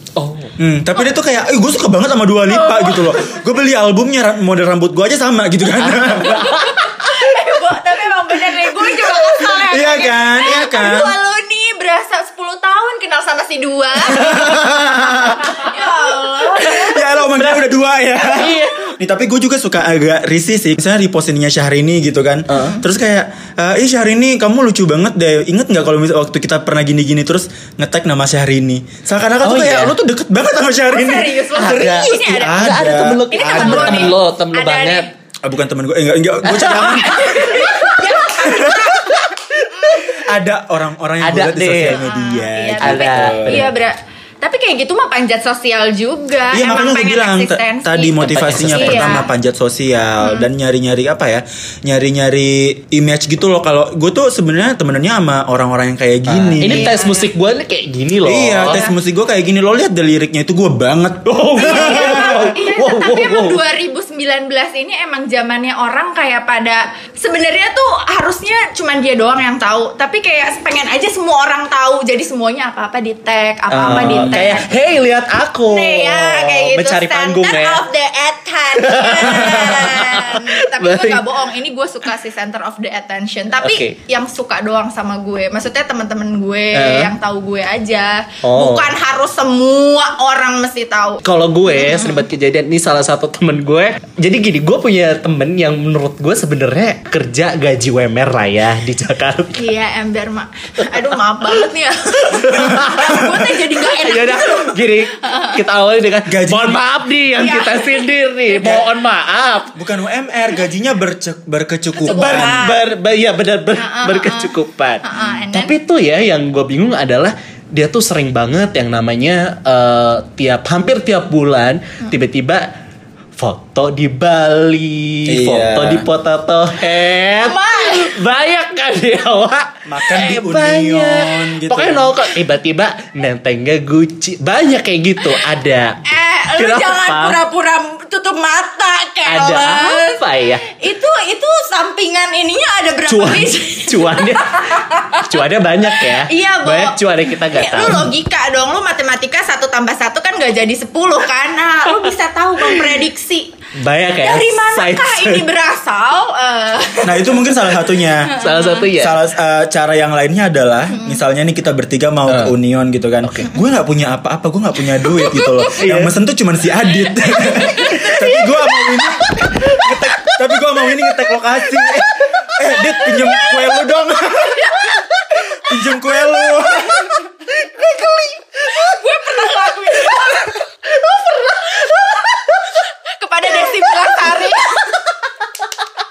Oh. Hmm, tapi dia tuh kayak, eh gue suka banget sama Dua Lipa gitu loh. Gue beli albumnya model rambut gue aja sama gitu kan. Gua, tapi emang bener nih, gue juga kesel ya. Iya kan, iya kan. Aduh, berasa 10 tahun kenal sama si dua. ya Allah. ya lo emang dia udah dua ya. Iya. Nih tapi gue juga suka agak risih sih. Misalnya repostingnya Syahrini gitu kan. Heeh. Terus kayak, eh ih Syahrini kamu lucu banget deh. Ingat nggak kalau misal waktu kita pernah gini-gini terus nge-tag nama Syahrini. Seakan-akan Oh, tuh kayak iya. lo tuh deket banget sama Syahrini. Oh, serius lo? Serius, Ini ada? Enggak ada temen lo. Ini temen Temen lo temen nih. lo, temen lo Ada banget. Ah, bukan temen gue, eh, enggak, enggak, gue cari aman. ada orang-orang yang Ada di sosial media. Iya, gitu. tapi, Ada. iya ber tapi kayak gitu mah panjat sosial juga. Iya Emang makanya gue pengen bilang eksistensi. tadi motivasinya Iya. pertama panjat sosial dan nyari-nyari apa ya nyari-nyari image gitu loh kalau gue tuh sebenarnya temennya sama orang-orang yang kayak gini. Ini tes musik gue nih kayak gini loh. Iya tes musik gue kayak gini lo lihat deh liriknya itu gue banget. Oh, Iya, wow, tapi wow, emang wow. 2019 ini emang zamannya orang kayak pada sebenarnya tuh harusnya cuman dia doang yang tahu, tapi kayak pengen aja semua orang tahu. Jadi semuanya apa-apa di tag, apa-apa di Oh, tag. kayak hey lihat aku. Nih ya kayak gitu Mencari panggung Center ya. of the attention Tapi gue gak bohong Ini gue suka sih center of the attention Tapi Oke. yang suka doang sama gue Maksudnya teman-teman gue Eh. Yang tahu gue aja Oh. Bukan harus semua orang mesti tahu Kalau gue sering banget kejadian ini salah satu temen gue. Jadi gini, gue punya temen yang menurut gue sebenarnya kerja gaji WMR lah ya di Jakarta. Iya ember mak Aduh maaf banget nih ya Gue tuh jadi gak enak Ya udah, gini kita awali dengan Gaji- mohon maaf nih yang Iya. kita sindir nih, mohon maaf. Bukan UMR gajinya berce- berkecukupan. Ber, ber, ber- ya benar ber, Uh-uh, berkecukupan. Uh-uh, and then- Tapi tuh ya yang gue bingung adalah dia tuh sering banget yang namanya eh, tiap hampir tiap bulan Hmm. tiba-tiba foto di Bali, Iya. foto di Potato Head. Ma. Banyak kan ya, Wak? Makan di Eh, Union banyak. gitu. Pokoknya nongkrong tiba-tiba nentengnya Gucci. Banyak kayak gitu, ada. Eh lu Kenapa? jangan pura-pura tutup mata Ada Keles apa ya? Itu itu sampingan ininya ada berapa cuan biji? cuannya cuannya banyak ya Iya, Bo. banyak cuannya kita nggak Eh, tahu Lu logika dong, lu matematika satu tambah satu kan gak jadi 10 kan? Nah, lu bisa tahu memprediksi banyak ya dari manakah ini berasal? Eh, Nah itu mungkin salah satunya. salah satu ya Salah eh, cara yang lainnya adalah misalnya nih kita bertiga mau ke Eh. Union gitu kan. Gue nggak punya apa-apa, gue nggak punya duit gitu loh. Iya. yang mesen tuh cuma si Adit. tapi gue mau ini ngetek, tapi gue mau ini ngetek lokasi. Eh, Dit pinjem kue lu dong. pinjem kue lu. gue pernah ngelakuin itu daripada Desi Bilasari